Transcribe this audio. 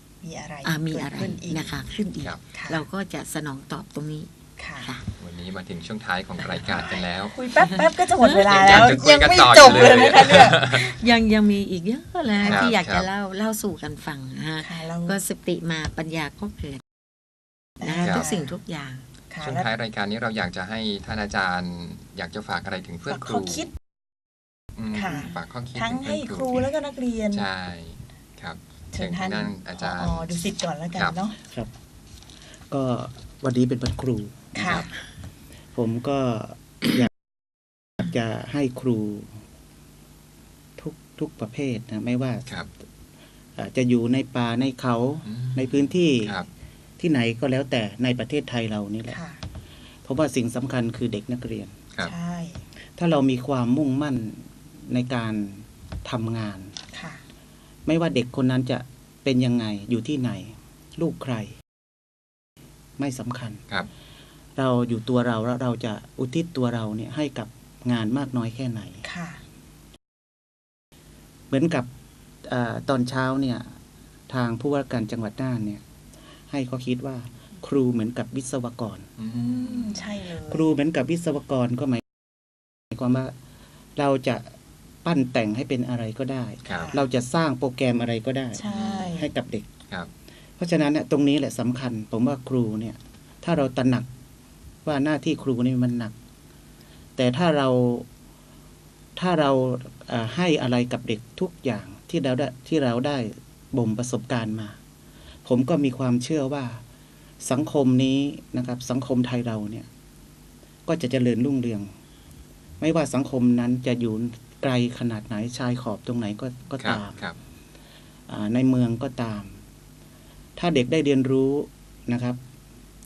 มีอะไรอ่ามีเกิดอะไรขึ้นอีกนะคะขึ้นอีกครับค่ะเราก็จะสนองตอบตรงนี้ค่ะค่ะวันนี้มาถึงช่วงท้ายของรายการกันแล้ว คุยแป๊บแป๊บก็จะหมดเวลายังอแล้ยาวกจะคุยยังกันไม่ต่อจอยู่บเลเลยยนะคะเนี่ยยังยังมีอีกเยอะเลยครับที่อยากครัจะบเล่าเล่าสู่กันฟังนะฮะค่ะเราก็สติมาปัญญาก็เกิดนะคะครับทุกสิ่งทุกอย่างค่ะช่วงแล้วท้ายรายการนี้เราอยากจะให้ท่านอาจารย์ อยากจะฝากอะไรถึงเพื่อนฝากคข้รูอคิดอืมค่ะฝากข้อคิดทั้งถึให้เพื่อนครูแล้วก็นักเรียนใช่ครับ เชิญท่านเชิญท่านอาจารย์ผดูสิทธิ์ก่อนแล้วกันครับเนาะครับ ก็วันนี้เป็นวันครูค่ะผมก็อยากอยากจะให้ครูทุกทุกประเภทนะไม่ว่าครับอ่าจะอยู่ในป่าในเขาอืมในพื้นที่ครับที่ไหนก็แล้วแต่ในประเทศไทยเรานี่แหละค่ะเพราะว่าสิ่งสำคัญคือเด็กนักเรียนครับใช่ถ้าเรามีความมุ่งมั่นในการทำงานค่ะ ไม่ว่าเด็กคนนั้นจะเป็นยังไงอยู่ที่ไหน ลูกใคร ไม่สำคัญครับ เราอยู่ตัวเราแล้วเราจะอุทิศตัวเราเนี่ยให้กับงานมากน้อยแค่ไหนค่ะเหมือนกับอาตอนเช้าเนี่ย ทางผู้ว่าการจังหวัดน่านเนี่ย ให้เขาคิดว่า ครูเหมือนกับวิศวกรอือืมมใช่เลยครูเหมือนกับวิศวกรก็หมายความว่าเราจะ ปั้นแต่งให้เป็นอะไรก็ได้ครับเราจะสร้างโปรแกรมอะไรก็ได้ใช่ให้กับเด็กครับเพราะฉะนั้นเนี่ยตรงนี้แหละสำคัญ ผมว่าครูเนี่ย ถ้าเราตระหนักว่าหน้าที่ครูนี่มันหนัก แต่ถ้าเราถ้าเราเอ่อให้อะไรกับเด็กทุกอย่างที่เราได้ที่เราได้บ่มประสบการณ์มา ผมก็มีความเชื่อว่าสังคมนี้นะครับ สังคมไทยเราเนี่ย ก็จะเจริญรุ่งเรือง ไม่ว่าสังคมนั้นจะอยู่ ไกลขนาดไหนชายขอบตรงไหนก็ก็ครับตามครับอ่าในเมืองก็ตาม ถ้าเด็กได้เรียนรู้นะครับ